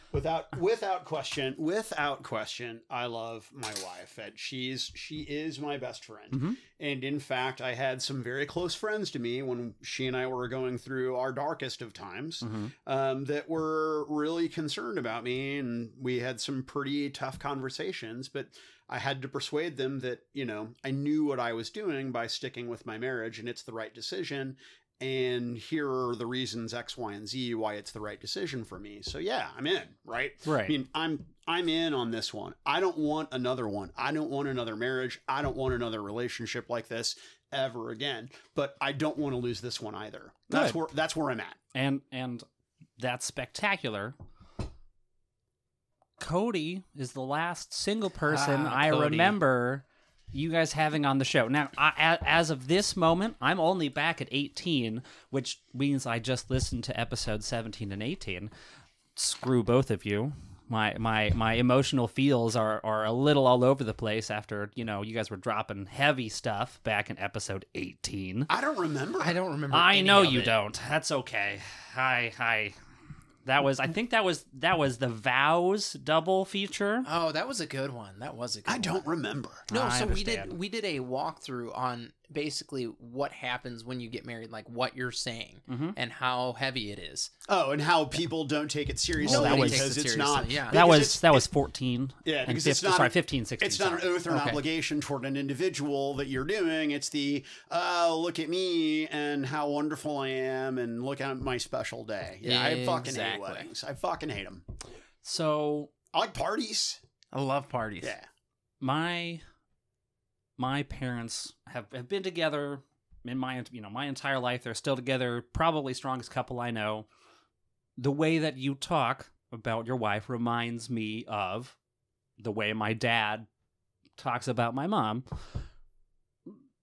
Without without question, without question, I love my wife. And she's she is my best friend. Mhm. And in fact, I had some very close friends to me when she and I were going through our darkest of times um, that were really concerned about me, and we had some pretty tough conversations. But I had to persuade them that you know I knew what I was doing by sticking with my marriage, and it's the right decision. And here are the reasons X, Y, and Z why it's the right decision for me. So yeah, I'm in. Right. Right. I mean, I'm I'm in on this one. I don't want another one. I don't want another marriage. I don't want another relationship like this ever again. But I don't want to lose this one either. That's Good. where that's where I'm at. and and that's spectacular. Cody is the last single person Ah, I Cody. remember you guys having on the show. Now, I, a- as of this moment, I'm only back at 18, which means I just listened to episode 17 and 18. Screw both of you. My my my emotional feels are are a little all over the place after, you know, you guys were dropping heavy stuff back in episode 18. I don't remember. I don't remember. I any know of you it. don't. That's okay. Hi, hi. That was. I think that was that was the vows double feature. Uh, Oh, that was a good one. That was a good I don't remember. No, I so understand. we did we did a walkthrough on basically what happens when you get married, like what you're saying Mhm. and how heavy it is. Oh, and how people don't take it seriously that was- because takes it it's not. seriously, yeah. that because was it's- that was fourteen. Yeah, and because it's 15 not- sorry, 15, 16. It's not an sorry. oath or an Okay. obligation toward an individual that you're doing. It's the oh, look at me and how wonderful I am, and look at my special day. Yeah, I fucking hate Exactly. weddings. I fucking hate them. So I like parties. I love parties. Yeah, my my parents have, have been together in my you know my entire life they're still together probably strongest couple i know the way that you talk about your wife reminds me of the way my dad talks about my mom